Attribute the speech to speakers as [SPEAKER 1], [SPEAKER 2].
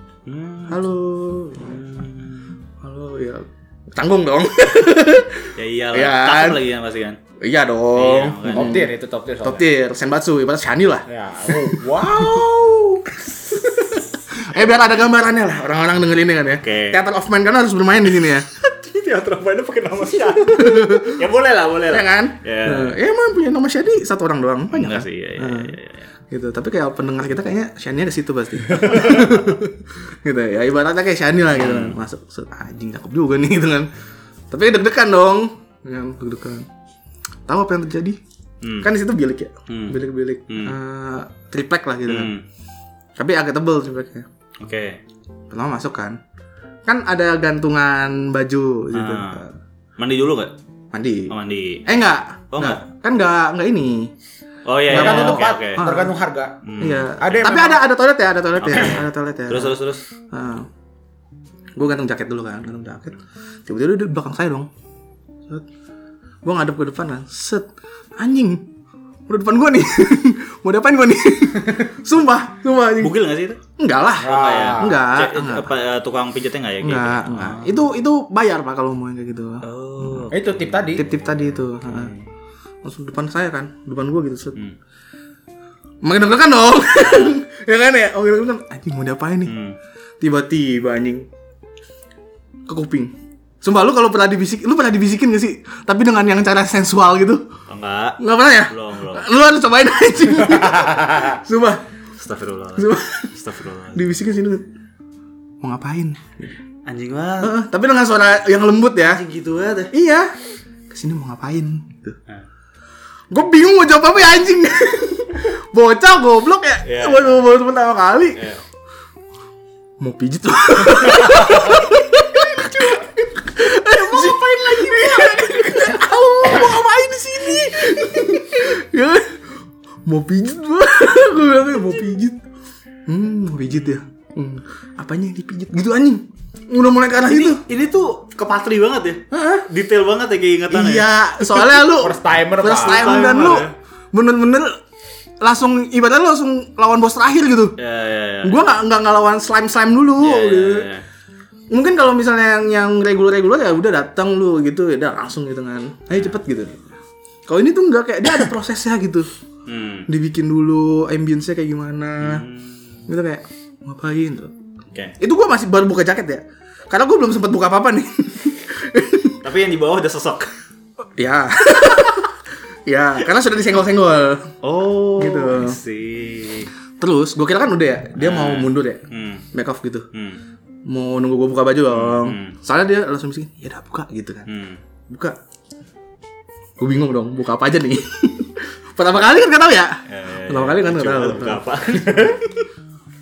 [SPEAKER 1] Hmm.
[SPEAKER 2] Halo, halo ya tanggung dong.
[SPEAKER 1] Ya iyalah.
[SPEAKER 2] Iya.
[SPEAKER 1] Takut lagi kan pasti kan.
[SPEAKER 2] iya
[SPEAKER 1] Iya,
[SPEAKER 2] dong.
[SPEAKER 1] makanya.
[SPEAKER 3] Top tier itu top tier.
[SPEAKER 2] Top
[SPEAKER 3] soalnya.
[SPEAKER 2] tier, senbatsu, ibarat shani lah.
[SPEAKER 3] Ya. Oh, wow.
[SPEAKER 2] Eh biar ada gambarannya lah, orang-orang dengerin ini kan ya.
[SPEAKER 1] Oke.
[SPEAKER 2] Theater of Man kan harus bermain di sini ya,
[SPEAKER 3] Ini teater apa ini pakai nama siapa?
[SPEAKER 1] ya boleh lah, boleh lah.
[SPEAKER 2] ya kan?
[SPEAKER 1] Iya.
[SPEAKER 2] Nah, ya emang punya nama Shani satu orang doang, banyak
[SPEAKER 1] Enggak
[SPEAKER 2] kan?
[SPEAKER 1] sih, iya, iya,
[SPEAKER 2] Nah.
[SPEAKER 1] iya, iya.
[SPEAKER 2] gitu tapi kayak pendengar kita kayaknya Shani ada situ pasti gitu ya ibaratnya kayak Shani lah gitu
[SPEAKER 1] Hmm.
[SPEAKER 2] kan. masuk set, anjing cakep juga nih gitu kan tapi deg-degan dong ya, deg-degan tahu apa yang terjadi
[SPEAKER 1] Hmm.
[SPEAKER 2] kan di situ bilik ya
[SPEAKER 1] Hmm.
[SPEAKER 2] bilik-bilik
[SPEAKER 1] Hmm.
[SPEAKER 2] Eh, triplek lah gitu kan
[SPEAKER 1] Hmm.
[SPEAKER 2] tapi agak tebel tripleknya
[SPEAKER 1] Oke.
[SPEAKER 2] pertama masuk kan kan ada gantungan baju gitu
[SPEAKER 1] Ah. Mandi dulu gak?
[SPEAKER 2] mandi
[SPEAKER 1] Oh, mandi.
[SPEAKER 2] eh enggak
[SPEAKER 1] Oh, enggak?
[SPEAKER 2] kan enggak enggak ini
[SPEAKER 1] Oh iya, iya,
[SPEAKER 3] Tergantung
[SPEAKER 1] iya. Oke,
[SPEAKER 3] tempat,
[SPEAKER 1] oke. Hmm.
[SPEAKER 3] tergantung harga.
[SPEAKER 2] iya
[SPEAKER 3] Ada yang
[SPEAKER 2] tapi
[SPEAKER 3] memang-
[SPEAKER 2] ada ada toilet ya ada toilet ya ada toilet ya
[SPEAKER 1] Terus, terus, terus.
[SPEAKER 2] gue Ah. gantung jaket dulu kan, gantung jaket. Tiba-tiba dia di belakang saya dong. Set. Gue ngadep ke depan kan, set. Anjing, udah depan gue nih. Mau depan gue nih. sumpah, sumpah anjing.
[SPEAKER 1] Bugil gak sih itu?
[SPEAKER 2] Enggak lah.
[SPEAKER 1] Apa ya?
[SPEAKER 2] Enggak,
[SPEAKER 1] Cek-
[SPEAKER 2] enggak.
[SPEAKER 1] apa, eh, tukang pijatnya nggak ya? Gitu?
[SPEAKER 2] Enggak, enggak. Itu itu bayar Pak kalau mau yang kayak gitu.
[SPEAKER 1] Oh.
[SPEAKER 3] Itu tip tadi.
[SPEAKER 2] Tip-tip tadi itu. heeh. Langsung depan saya kan, depan gue gitu. Set.
[SPEAKER 1] Hmm.
[SPEAKER 2] Makin deg-degan dong. ya kan ya? Makin deg-degan. Anjing mau diapain nih?
[SPEAKER 1] Hmm.
[SPEAKER 2] tiba-tiba anjing ke kuping sumpah lu kalau pernah dibisik lu pernah dibisikin gak sih tapi dengan yang cara sensual gitu
[SPEAKER 1] Oh, enggak.
[SPEAKER 2] nggak pernah ya
[SPEAKER 1] Belum, belum.
[SPEAKER 2] lu harus cobain anjing sumpah
[SPEAKER 1] Astagfirullah.
[SPEAKER 2] Sumpah.
[SPEAKER 1] Astagfirullah.
[SPEAKER 2] dibisikin sini mau ngapain
[SPEAKER 1] Anjing banget.
[SPEAKER 2] Heeh, tapi dengan suara yang lembut ya
[SPEAKER 1] Anjing gitu banget.
[SPEAKER 2] iya kesini mau ngapain gitu.
[SPEAKER 1] Hmm.
[SPEAKER 2] gue bingung mau jawab apa ya anjing bocah goblok ya
[SPEAKER 1] Iya.
[SPEAKER 2] baru baru pertama kali
[SPEAKER 1] Iya.
[SPEAKER 2] mau pijit tuh mau ngapain lagi Aku mau ngapain di sini? ya kan? mau pijit gua. Gua bilang "Ya, mau pijit. Hmm, mau pijit ya. Hmm. Apanya yang dipijit gitu anjing? Udah mulai ke arah itu.
[SPEAKER 1] Ini tuh kepatri banget ya. Detail banget ya keingetannya.
[SPEAKER 2] Iya, soalnya lu
[SPEAKER 3] First timer, Pak.
[SPEAKER 2] first time
[SPEAKER 1] First
[SPEAKER 2] dan
[SPEAKER 1] timer,
[SPEAKER 2] lu
[SPEAKER 1] ya.
[SPEAKER 2] bener-bener langsung ibaratnya lu langsung lawan bos terakhir gitu.
[SPEAKER 1] Ya, ya, ya.
[SPEAKER 2] Gua nggak nggak ngelawan slime slime dulu.
[SPEAKER 1] Ya, ya,
[SPEAKER 2] gitu.
[SPEAKER 1] ya.
[SPEAKER 2] mungkin kalau misalnya yang yang reguler-reguler ya udah datang lu gitu ya udah langsung gitu kan ayo cepet gitu kalau ini tuh nggak kayak dia ada prosesnya gitu
[SPEAKER 1] Hmm.
[SPEAKER 2] dibikin dulu ambience-nya kayak gimana
[SPEAKER 1] Hmm.
[SPEAKER 2] gitu kayak ngapain tuh
[SPEAKER 1] Oke.
[SPEAKER 2] itu gue masih baru buka jaket ya karena gue belum sempat buka apa apa nih
[SPEAKER 1] Tapi yang di bawah udah sesek.
[SPEAKER 2] ya ya karena sudah disenggol-senggol
[SPEAKER 1] Oh.
[SPEAKER 2] Gitu.
[SPEAKER 1] I see.
[SPEAKER 2] terus gue kira kan udah ya dia mau mundur ya
[SPEAKER 1] Hmm.
[SPEAKER 2] back off gitu
[SPEAKER 1] Hmm.
[SPEAKER 2] mau nunggu gue buka baju dong
[SPEAKER 1] Hmm.
[SPEAKER 2] soalnya dia langsung bising ya udah buka gitu kan
[SPEAKER 1] Hmm.
[SPEAKER 2] buka gue bingung dong buka apa aja nih pertama kali kan gak tau ya
[SPEAKER 1] Eh,
[SPEAKER 2] pertama kali kan gak
[SPEAKER 1] coba
[SPEAKER 2] tau
[SPEAKER 1] buka apa?